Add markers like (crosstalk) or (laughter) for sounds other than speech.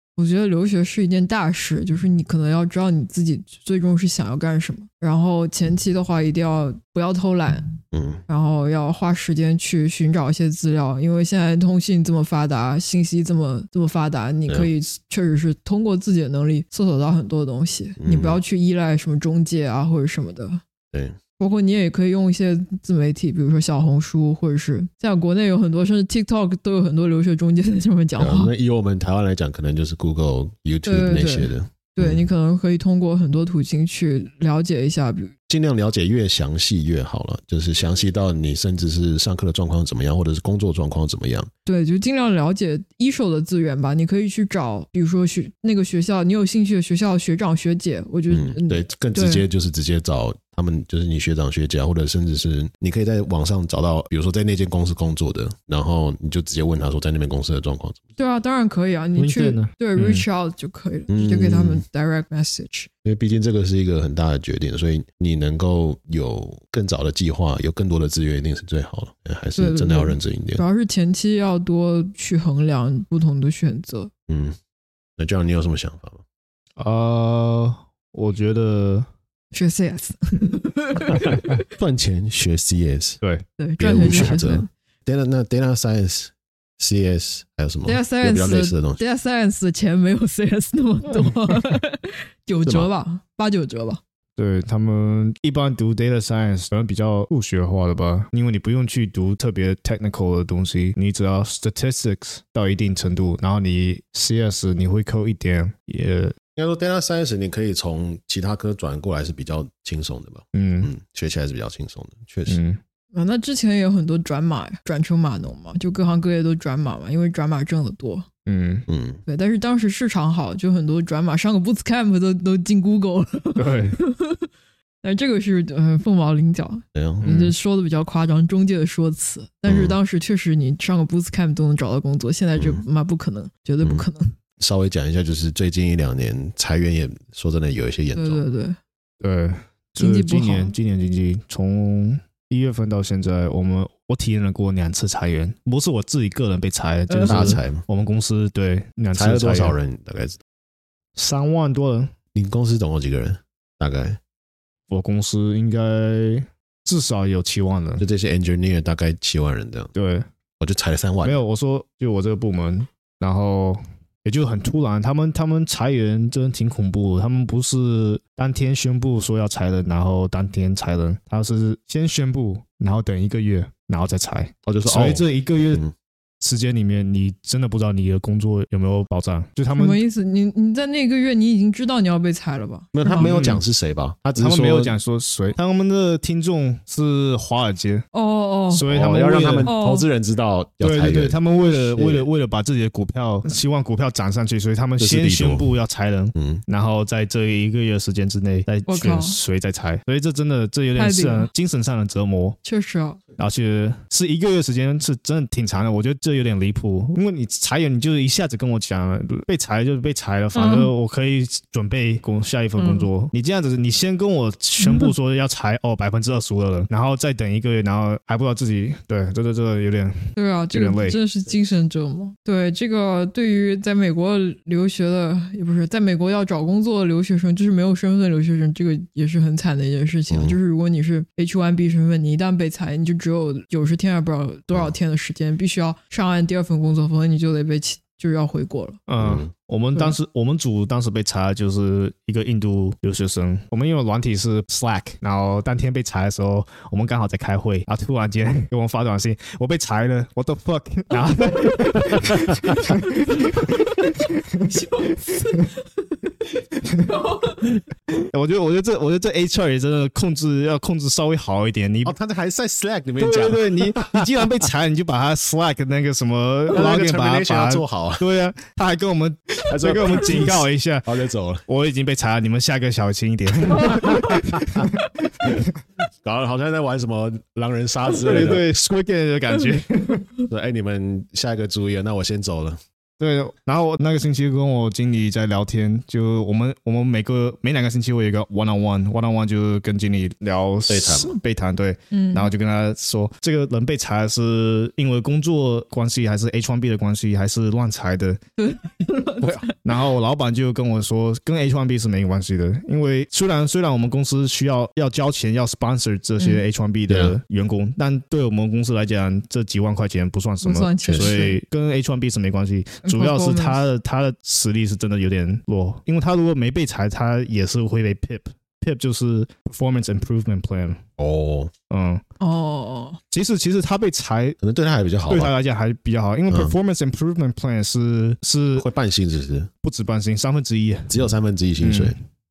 我觉得留学是一件大事，就是你可能要知道你自己最终是想要干什么，然后前期的话一定要不要偷懒，嗯然后要花时间去寻找一些资料，因为现在通信这么发达，信息这么这么发达，你对啊可以确实是通过自己的能力搜索到很多东西，嗯你不要去依赖什么中介啊或者什么的。对，包括你也可以用一些自媒体，比如说小红书，或者是像国内有很多，甚至 TikTok 都有很多留学中介在上面讲对啊话。那以我们台湾来讲，可能就是 Google、YouTube 对对对那些的，对嗯你可能可以通过很多途径去了解一下，比如尽量了解越详细越好了。就是详细到你甚至是上课的状况怎么样，或者是工作状况怎么样。对，就尽量了解一手的资源吧。你可以去找，比如说学那个学校，你有兴趣的学校学长学姐，我觉得、嗯，嗯对，更直接就是直接找他们，就是你学长学姐啊，或者甚至是你可以在网上找到，比如说在那间公司工作的，然后你就直接问他说在那边公司的状况怎么样。对啊，当然可以啊，你去 LinkedIn 啊对嗯 reach out 就可以了，嗯直接给他们 direct message。因为毕竟这个是一个很大的决定，所以你能够有更早的计划，有更多的资源，一定是最好的。还对是对真的要对认真一点主。要是前期要多去衡量不同的选择。嗯，那这样你有什么想法吗？呃，我觉得学 (laughs) CS，赚钱学 CS，对，对，别赚无钱选学择 CS。 (laughs) data 那 data science CS 还有什么 data 有比较类似的 science 东西？ data science 的钱没有 CS 那么多，九折吧，八九折吧。对他们一般读 data science 可能比较数学化的吧，因为你不用去读特别 technical 的东西，你只要 statistics 到一定程度，然后你 CS 你会扣一点，也应该说 data science 你可以从其他科转过来是比较轻松的吧？嗯嗯，学起来是比较轻松的，确实。嗯啊，那之前也有很多转码、转成码农嘛，就各行各业都转码嘛，因为转码挣得多。嗯，嗯，对，但是当时市场好，就很多转码上个 Bootcamp 都都进 Google 了。 (laughs) 对，但这个是嗯、呃凤毛麟角，对啊，嗯你这说的比较夸张，中介的说辞。但是当时确实你上个 Bootcamp 都能找到工作，现在这嗯妈不可能，绝对不可能。稍微讲一下，就是最近一两年裁员也说真的有一些严对重，对对，对，经济这不今年好今年经济从一月份到现在，我们我体验了过两次裁员，不是我自己个人被裁，嗯就是大裁嘛，我们公司对两次呃裁了多少员？人？大概知道三万多人。你公司总共几个人？大概嗯我公司应该至少有七万人就。这些 engineer 大概七万人这样，对，我就裁了三万，没有我说就我这个部门，然后也就很突然，他们他们裁员真的挺恐怖的。他们不是当天宣布说要裁人，然后当天裁人，他是先宣布，然后等一个月，然后再裁。我就说所哦以，这一个月嗯时间里面，你真的不知道你的工作有没有保嗯障。就他什么们意思？你你在那个月你已经知道你要被裁了吧？没有是他吗没有讲是谁吧？他只嗯他是们说没有讲说谁，他们的听众是华尔街，哦哦，所以他哦们要让为了他们哦投资人知道要对裁对对，员，他们为了是为了为了把自己的股票，希望股票涨上去，所以他们这是利先多宣布要裁人，嗯，然后在这一个月的时间之内再我靠选谁再裁，所以这真的这有点太厉害是了精神上的折磨，确实啊，而且是一个月时间是真的挺长的，我觉得这有点离谱，因为你裁员你就是一下子跟我讲了被裁就是被裁了，反正我可以准备工下一份工作，你这样子你先跟我宣布说要裁哦百分之二十五的人，然后再等一个月，然后还不知道自己对这这这有点对啊，这有点累个真的是精神折磨。对，这个对于在美国留学的，也不是在美国要找工作的留学生，就是没有身份的留学生，这个也是很惨的一件事情啊。嗯就是如果你是 H1B 身份，你一旦被裁，你就只有九十天还不知道多少天的时间，必须要上岸第二份工作，否则你就得被起就是要回国了。嗯嗯，我们对当时我们组当时被裁就是一个印度留学生，我们因为软体是 Slack，然后当天被裁的时候，我们刚好在开会，然后突然间给我们发短信，我被裁了，What (laughs) the fuck？然后 (laughs) 我觉得我觉得这我觉得这 HR 也真的控制要控制稍微好一点，你哦，他还在 Slack 里面对讲对，对，你 (laughs) 你既然被裁，你就把他 Slack 那个什么 (laughs) 那拉个链把 termination 它要把做它。好啊，对啊，他还跟我们， (laughs) (laughs) 他还说跟我们警告一下，好就走了，我已经被查了，你们下个小心一 (laughs) 点。然后好像在玩什么狼人杀之类对的，对，Squid Game 的感觉。说哎，你们下一个注意啊了，那我先走了。对，然后我那个星期跟我经理在聊天，就我们我们每个每两个星期我有一个 one on one，one on one 就是跟经理聊对谈备谈对，嗯，然后就跟他说，这个人被裁是因为工作关系，还是 H1B 的关系，还是乱裁的？ (laughs) 对。啊然后我老板就跟我说，跟 H1B 是没关系的，因为虽然虽然我们公司需要要交钱要 sponsor 这嗯些 H1B 对的啊员工，但对我们公司来讲，这几万块钱不算什么，不算嗯钱所以跟 H1B 是没关系。主要是他的他的实力是真的有点弱，因为他如果没被裁，他也是会被 pip。PIP 就是 Performance Improvement Plan，哦，嗯，哦哦，哦其实其实他被裁可能对他还比较好啊对他吧，来讲还比较好，因为嗯 performance improvement plan 是是会半薪只是不止半薪，三分之一。嗯只有三分之一薪水，